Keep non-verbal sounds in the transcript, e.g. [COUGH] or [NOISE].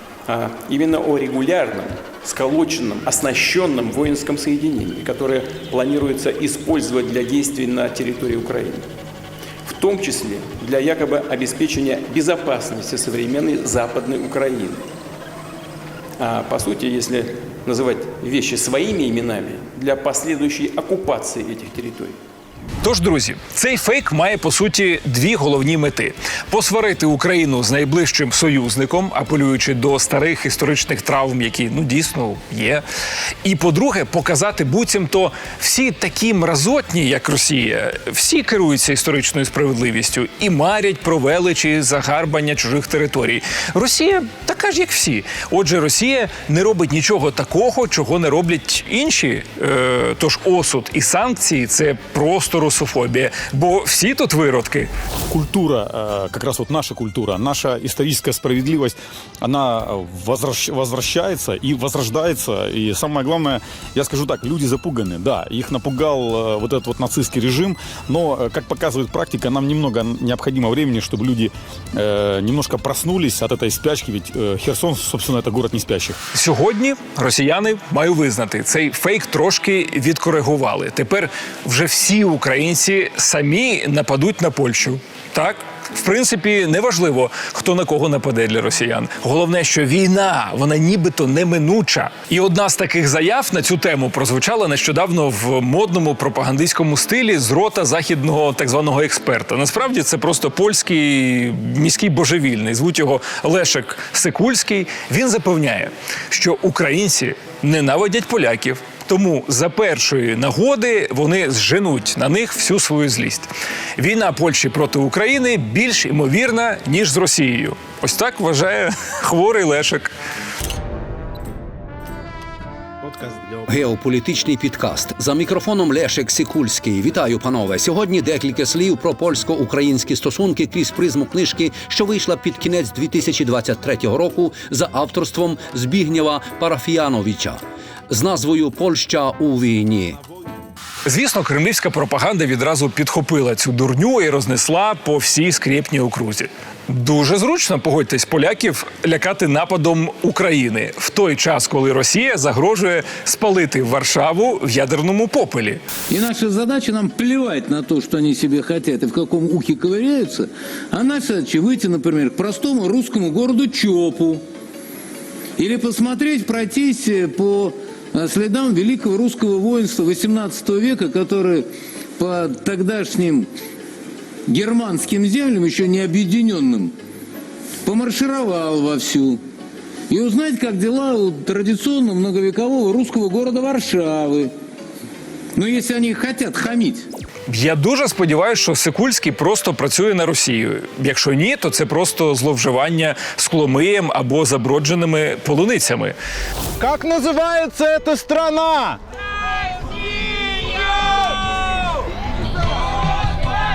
А именно о регулярном, сколоченном, оснащенном воинском соединении, которое планируется использовать для действий на территории Украины в том числе для якобы обеспечения безопасности современной Западной Украины. А по сути, если называть вещи своими именами, для последующей оккупации этих территорий. Тож, друзі, цей фейк має по суті дві головні мети: посварити Україну з найближчим союзником, апелюючи до старих історичних травм, які ну дійсно є. І по-друге, показати буцімто всі такі мразотні, як Росія, всі керуються історичною справедливістю і марять про величі загарбання чужих територій. Росія така ж, як всі. Отже, Росія не робить нічого такого, чого не роблять інші. Е, тож осуд і санкції це просто просто русофобия. Бо всі тут виродки. Культура, е, как раз вот наша культура, наша историческая справедливость, она возвращается и возрождается. И самое главное, я скажу так, люди запуганы. Да, их напугал вот е, этот вот нацистский режим, но, е, как показывает практика, нам немного необходимо времени, чтобы люди немножко проснулись от этой спячки, ведь Херсон, собственно, это город не спящих. Сьогодні росіяни, маю визнати, цей фейк трошки відкоригували. Тепер вже всі українці самі нападуть на Польщу. Так, в принципі, неважливо, хто на кого нападе для росіян. Головне, що війна, вона нібито неминуча. І одна з таких заяв на цю тему прозвучала нещодавно в модному пропагандистському стилі з рота західного так званого експерта. Насправді це просто польський міський божевільний. Звуть його Лешек Сикульський. Він запевняє, що українці ненавидять поляків. Тому за першої нагоди вони зженуть на них всю свою злість. Війна Польщі проти України більш імовірна ніж з Росією. Ось так вважає [LAUGHS] хворий Лешек. Геополітичний підкаст за мікрофоном Лешек Сікульський. Вітаю, панове. Сьогодні декілька слів про польсько-українські стосунки крізь призму книжки, що вийшла під кінець 2023 року за авторством Збігнєва Парафіяновича з назвою Польща у війні. Звісно, кремлівська пропаганда відразу підхопила цю дурню і рознесла по всій скріпній окрузі. Дуже зручно, погодьтесь, поляків лякати нападом України в той час, коли Росія загрожує спалити Варшаву в ядерному попелі. І наша задача нам плівати на те, що вони собі хочуть і в якому ухі ковиряються, а наша задача вийти, наприклад, к простому руському городу Чопу. Или посмотреть, пройтись э, по следам великого русского воинства XVIII века, которое по тогдашним германским землям, еще не объединенным, помаршировал вовсю. И узнать, как дела у традиционного многовекового русского города Варшавы. Ну, если они хотят хамить. Я дуже сподіваюся, що Сикульський просто працює на Росію. Якщо ні, то це просто зловживання скломиєм або забродженими полуницями. Як називається ця страна?